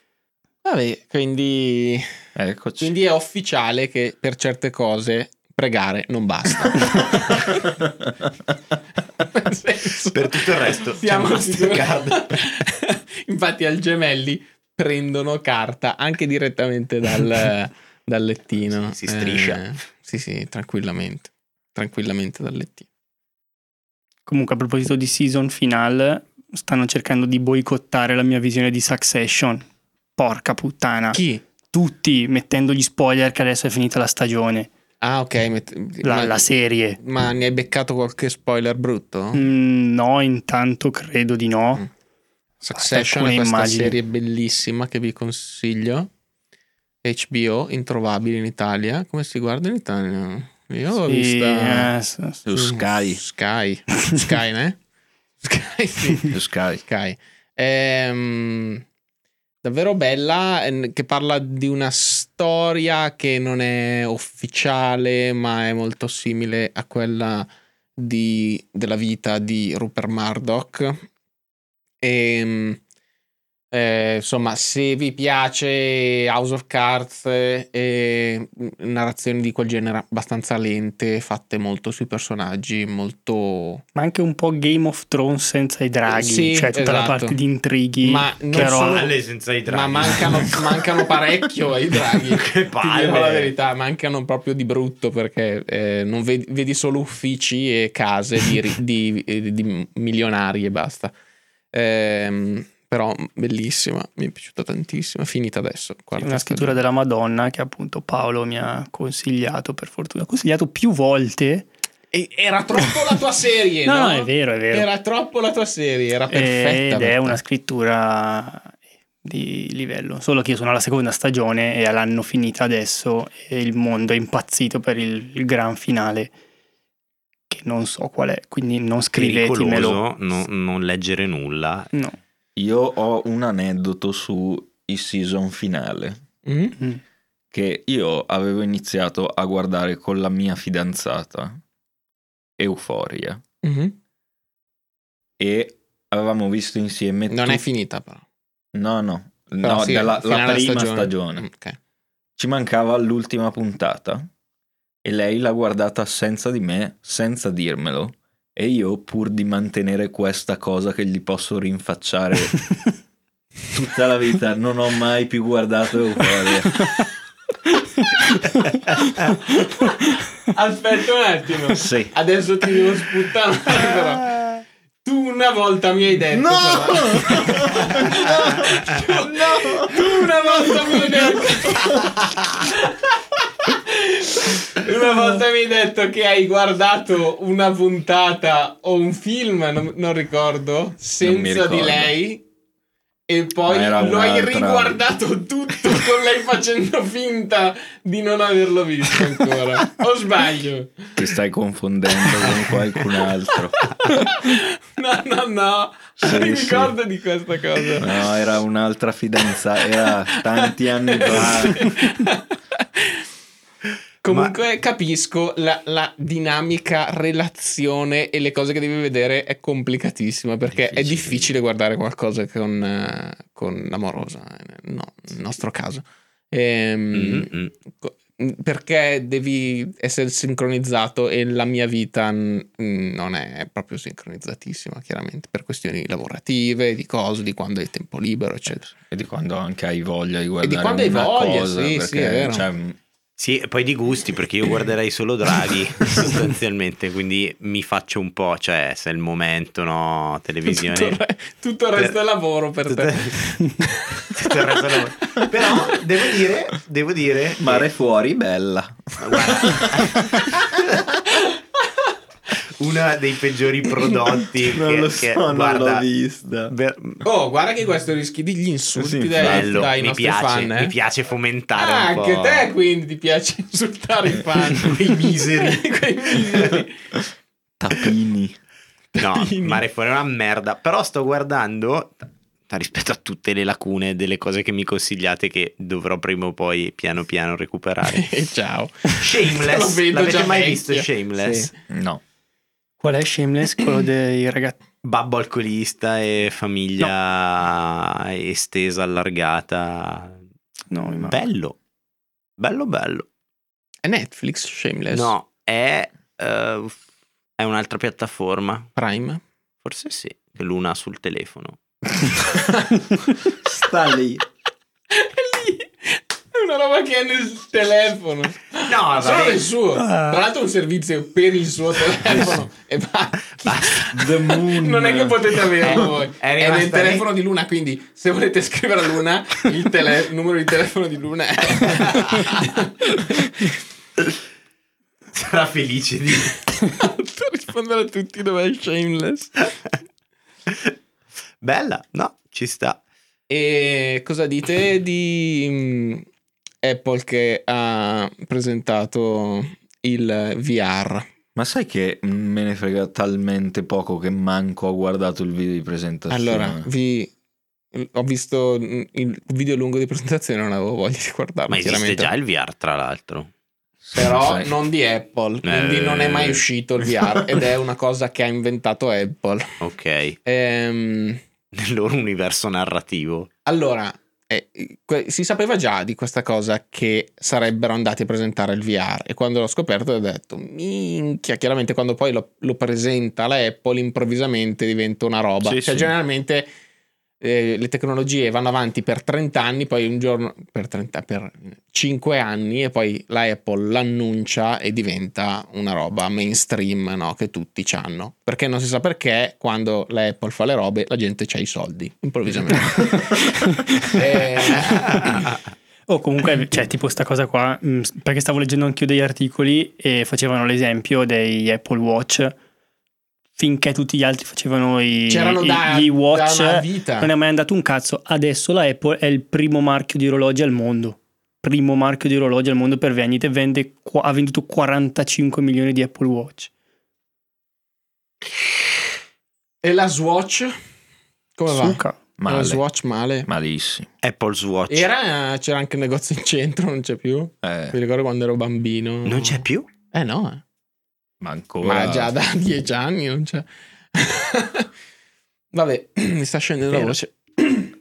Vabbè, quindi, Eccoci. quindi è ufficiale che per certe cose pregare non basta. Nel senso, Per tutto il resto, cioè, siamo c'è sicuri- Mastercard. Infatti al gemelli prendono carta anche direttamente dal, dal lettino. Si- si striscia. Eh, sì, sì, tranquillamente. Tranquillamente dal lettino. Comunque, a proposito di season finale, stanno cercando di boicottare la mia visione di Succession. Porca puttana. Chi? Tutti mettendo gli spoiler che adesso è finita la stagione, Ah, ok. met- la, ma- la serie. Ma ne hai beccato qualche spoiler brutto? Mm, no, intanto credo di no. Mm. Succession è Alcune questa immagini. serie bellissima che vi consiglio. HBO, introvabile in Italia. Come si guarda in Italia? Io l'ho Sì, vista eh, s- s- Su Sky. Sky. Sky, ne? Sky, sì. Su Sky. Sky. Ehm, davvero bella, eh, che parla di una storia che non è ufficiale, ma è molto simile a quella di- della vita di Rupert Murdoch. Ehm, eh, insomma, se vi piace House of Cards eh, e narrazioni di quel genere abbastanza lente, fatte molto sui personaggi, molto ma anche un po' Game of Thrones senza i draghi, Sì, cioè tutta la esatto. parte di intrighi. Ma non che solo- roba. Palle senza i draghi. Ma mancano, mancano parecchio ai draghi. che Ti dirò la palle. verità, mancano proprio di brutto perché eh, non vedi, vedi solo uffici e case di, ri- di- eh, di milionari e basta. Ehm, però bellissima, mi è piaciuta tantissimo, è finita adesso. quarta una scrittura stagione. della Madonna che appunto Paolo mi ha consigliato per fortuna, consigliato più volte. E- Era troppo la tua serie, No, Eh, no? no, è vero, è vero. Era troppo la tua serie, era Ah, perfetta. Ed per è te. una scrittura di livello, solo che io sono alla seconda stagione e l'hanno finita adesso e il mondo è impazzito per il, il gran finale che non so qual è, quindi non scrivetimelo. Pericoloso no- non leggere nulla. No. Io ho un aneddoto su il season finale. Mm? Mm. che io avevo iniziato a guardare con la mia fidanzata Euforia Mhm. e avevamo visto insieme Non è tut- finita però. No, no, Però no, sì, dalla- fino la alla prima stagione. Mm, ok. Ci mancava l'ultima puntata e lei l'ha guardata senza di me, senza dirmelo e io pur di mantenere questa cosa che gli posso rinfacciare tutta la vita non ho mai più guardato Euforia. Aspetta un attimo. Sì. Adesso ti devo sputtare però. Tu una volta mi hai detto però. Tu- Tu una volta mi hai detto Una volta mi hai detto che hai guardato una puntata o un film, non, non ricordo, senza Non mi ricordo. di lei e poi Ma era lo hai un'altra. riguardato tutto con lei facendo finta di non averlo visto ancora. O sbaglio? Ti stai confondendo con qualcun altro. No, no, no. Sì, Mi sì. ricordo di questa cosa. No, era un'altra fidanzata, era tanti anni fa. Comunque capisco la, la dinamica relazione e le cose che devi vedere è complicatissima perché è Difficile. difficile guardare qualcosa con, eh, con l'amorosa, eh, no, nel nostro caso. Mm-hmm. Ehm, Mm-mm. co- mm, Perché devi essere sincronizzato e la mia vita mm, non è proprio sincronizzatissima, chiaramente, per questioni lavorative, di cose, di quando hai tempo libero, eccetera. Eh, E di quando anche hai voglia di guardare quando hai una voglia, cosa, sì, perché, sì, è vero. cioè, Sì, e poi di gusti, perché io guarderei solo Draghi sostanzialmente, quindi mi faccio un po', cioè se è il momento, no, televisione. Tutto il, re- tutto il resto Per- è lavoro per tutto- te. tutto il resto del lavoro. Però devo dire, devo dire... mare che- fuori, bella. guarda, Una dei peggiori prodotti non che, lo so, che- non guarda, l'ho vista. ver- Oh, guarda che questo rischi degli insulti Sì, dai, bello, dai mi nostri piace, fan. eh. mi piace fomentare Ah, un po'. anche te quindi ti piace insultare i fan. Quei miseri. Quei miseri. Tapini. No, Quindi- Mare Fuori è una merda. Però sto guardando t- rispetto a tutte le lacune delle cose che mi consigliate che dovrò prima o poi piano piano recuperare. E ciao. Lo Shameless. vedo L'avete già mai vecchio. visto Shameless? Sì. No. Qual è Shameless? Quello dei ragazzi. Babbo alcolista e famiglia estesa, allargata. No, mi manca. Bello. Bello bello. È Netflix Shameless No, è, eh, è un'altra piattaforma. Prime. Forse sì. che L'una ha sul telefono. Sta lì. È lì. È una roba che è nel telefono. No, Solo vabbè. nel suo. Ah. Tra l'altro è un servizio per il suo telefono. e basta. The Moon. Non è che potete averlo Eh, voi. è È, rimasta nel lì. telefono di Luna, quindi se volete scrivere a Luna, il, tele- il numero di telefono di Luna è... Sarà felice di... per rispondere a tutti dove è shameless. Bella, no, ci sta. E cosa dite di mm, Apple che ha presentato il VR? Ma sai che me ne frega talmente poco che manco ho guardato il video di presentazione. Allora, vi... Ho visto mm, il video lungo di presentazione, non avevo voglia di guardarlo. Ma esiste chiaramente. già il VR, tra l'altro. Però Sai- non di Apple, quindi Eh. non è mai uscito il VR ed è una cosa che ha inventato Apple. Ok, Ehm, nel loro universo narrativo. allora, eh, que- si sapeva già di questa cosa che sarebbero andati a presentare il VR e quando l'ho scoperto ho detto minchia, chiaramente quando poi lo, lo presenta la Apple improvvisamente diventa una roba. Sì, cioè sì. generalmente eh, le tecnologie vanno avanti per 30 anni, poi un giorno, per, 30, per 5 anni e poi la Apple l'annuncia e diventa una roba mainstream no? che tutti hanno. Perché non si sa perché quando la Apple fa le robe la gente c'ha i soldi, improvvisamente. Eh, O comunque, cioè, tipo sta cosa qua, mh, perché stavo leggendo anch'io degli articoli e facevano l'esempio dei Apple Watch, finché tutti gli altri facevano i, C'erano i- da, gli da una Watch, vita. non è mai andato un cazzo. Adesso la Apple è il primo marchio di orologi al mondo. Primo marchio di orologi al mondo per vendite, vende qua- ha venduto 45 milioni di Apple Watch. E la Swatch? Come va? Suca. La Male. Swatch male. Malissimo. Apple's Watch. Era, c'era anche un negozio in centro, non c'è più. Mi Eh, ricordo quando ero bambino. Non c'è più? Eh no, eh. ma ancora. ma già da dieci anni non c'è. Vabbè, mi sta scendendo la Vero. voce.